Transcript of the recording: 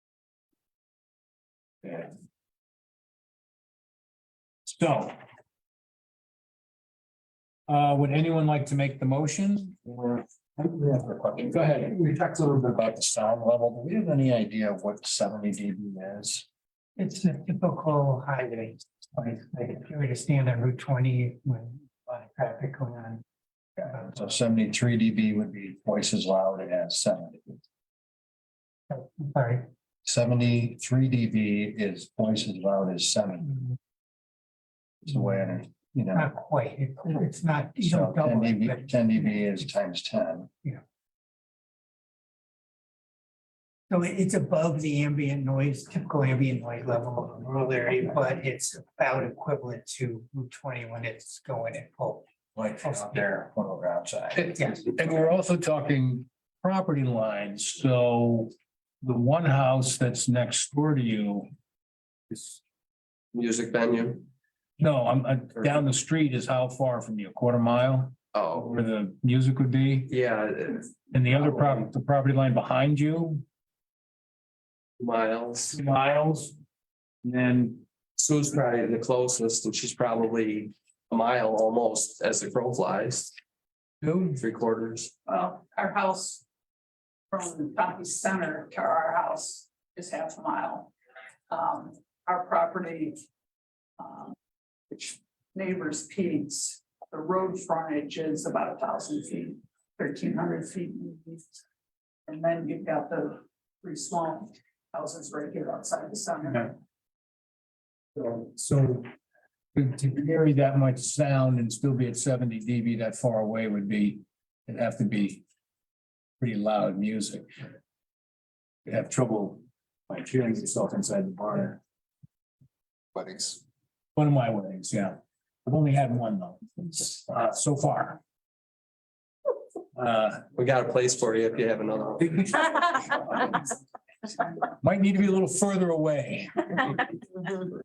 Yeah. So. Uh, would anyone like to make the motion or? Go ahead. We talked a little bit about the sound level. Do we have any idea of what seventy dB is? It's a typical highway, like, like if you were to stand on Route twenty when a lot of traffic going on. uh, So seventy-three dB would be twice as loud as seventy. I'm Sorry. Seventy-three dB is twice as loud as seven. It's the way, I- you know. Not quite, It- it's not, you So don't ten double it, but dB, ten dB is times ten. So it- it's above the ambient noise, typical ambient noise level of a rural area, but it's about equivalent to Route twenty when it's going at full. Like out there, when we're outside. Yes. And we're also talking property lines, so the one house that's next door to you is, Music venue. no, I'm, uh, down the street is how far from you, a quarter mile Oh, where the music would be? yeah, it's And the other property, the property line behind you, miles. two miles? And then, Sue's probably the closest and she's probably a mile almost as the crow flies, two? three quarters. Well, our house from Coffee Center to our house is half a mile. Um, our property, um, which neighbors Pete's, the road frontage is about a thousand feet, thirteen hundred feet. And then you've got the three small houses right here outside the center. So to to carry that much sound and still be at seventy dB that far away would be, it'd have to be pretty loud music. You'd have trouble like hearing yourself inside the barn. Weddings. One of my weddings, yeah. I've only had one though, uh, so far. Uh, We got a place for you if you have another. one. Might need to be a little further away.